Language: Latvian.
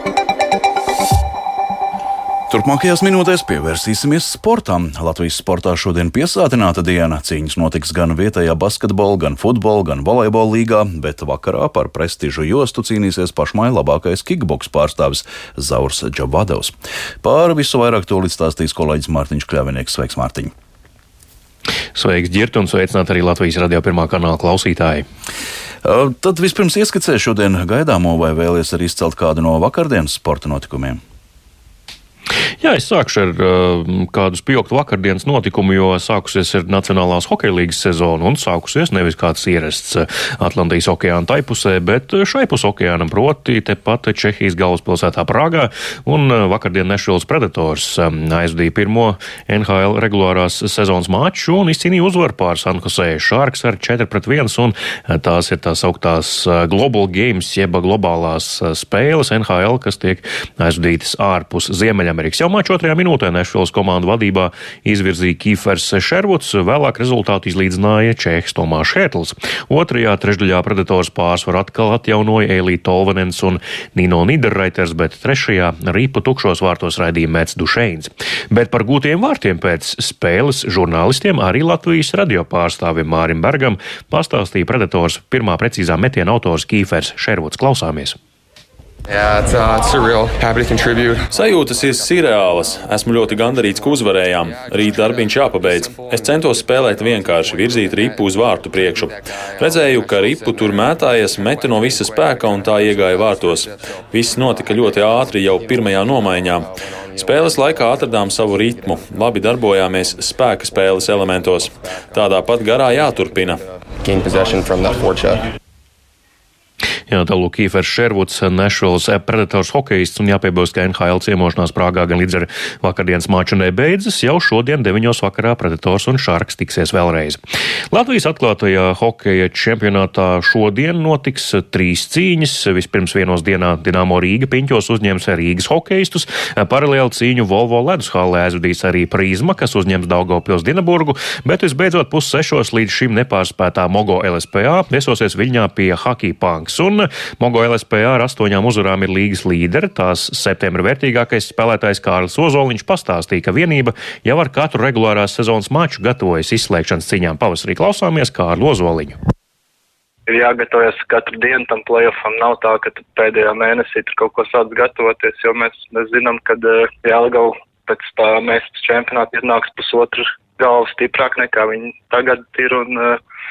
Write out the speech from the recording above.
Turpmākajās minūtēs pievērsīsimies sportam. Latvijas sportā šodien piesātināta diena. Cīņas notiks gan vietējā basketbola, gan futbola, gan volejbola līgā, bet vakarā par prestižu jostu cīnīsies pašmai labākais kickboks pārstāvis Zaurs Džabadovs. Pāri visu vairāk to līdz stāstīs kolēģis Mārtiņš Kļavinieks. Sveiks, Mārtiņ! Sveiks, Girta, un sveicināt arī Latvijas radio pirmā kanāla klausītāji! Tad vispirms ieskicē šodien gaidāmo vai vēlies arī izcelt kādu no vakardienas sporta notikumiem. Jā, es sākšu ar uh, kādu spilgtu vakardienas notikumu, jo sākusies ir Nacionālās hokeja līgas sezona un sākusies nevis kāds ierasts uh, Atlantijas okeāna taipusē, bet uh, šai pus okeānam proti tepat Čehijas galvaspilsētā Prāgā un uh, vakardien Nešvils Predators um, aizdīja pirmo NHL regulārās sezonas maču un izcīnīja uzvaru pār San Jose Sharks ar 4 pret 1 un tās ir tās augtās Global Games jeba globālās spēles NHL, kas tiek aizdītas ārpus Ziemeļamerikas. Jau maču otrajā minūtē Nešvilas komandu vadībā izvirzīja Kīfers Šervuds, vēlāk rezultātu izlīdzināja Čehs Tomāš Hētls. Otrajā trešdaļā Predators pārsvaru atkal atjaunoja Elī Tolvanens un Nino Niderreiters, bet trešajā ripu tukšos vārtos raidīja Mēts Dušeins. Bet par gūtiem vārtiem pēc spēles žurnālistiem arī Latvijas radio pārstāvim Mārim Bergam pastāstīja Predators pirmā precīzā metiena autors Kīfers Šervuds. Klausāmies! Yeah, it's, uh, it's surreal. Happy to contribute. Sajūtas ir sirreālas. Esmu ļoti gandarīts, ka uzvarējām. Rīt darbiņš jāpabeidz. Es centos spēlēt vienkārši, virzīt ripu uz vārtu priekšu. Redzēju, ka ripu tur mētājies, meta no visa spēka un tā iegāja vārtos. Viss notika ļoti ātri jau pirmajā nomaiņā. Spēles laikā atradām savu ritmu, labi darbojāmies spēka spēles elementos. Tādā pat garā jāturpina. Gain possession from that forecheck. Jā, tālāk Kīfers Šervuds, Nešvils Predators hokejists un jāpiebilst, ka NHL ciemošanās Prāgā gan līdz ar vakardienas maču nebeidzas. Jau šodien 9. vakarā Predators un Šarks tiksies vēlreiz. Latvijas atklātajā hokeja čempionātā šodien notiks trīs cīņas. Vispirms vienos dienā Dinamo Rīga piņķos uzņems Rīgas hokeistus. Paralēli cīņu Volvo ledus hallē aizvadīs arī Prīzma, kas uzņems Daugavpils Dinaburgu, bet visbeidzot pussešos līdz šim nepārspētā Mogo LSPA viesosies Viļņā pie Hockey Punks. Un un Mogo LSPA ar astoņām uzvarām ir līgas līderi. Tās septembra vērtīgākais spēlētājs Kārlis Ozoliņš pastāstīja, ka vienība jau ar katru regulārās sezonas maču gatavojas izslēgšanas cīņām. Pavasarī klausāmies Kārlu Ozoliņu ir jāgatavojas katru dienu tam playoffam. Nav tā, ka pēdējā mēnesī tur kaut ko sāc gatavoties, jo mēs, mēs zinām, ka uh, Jālgau pēc tā mēs čempionāta iznāks pusotru galvu stiprāk nekā viņi tagad ir. Un, uh,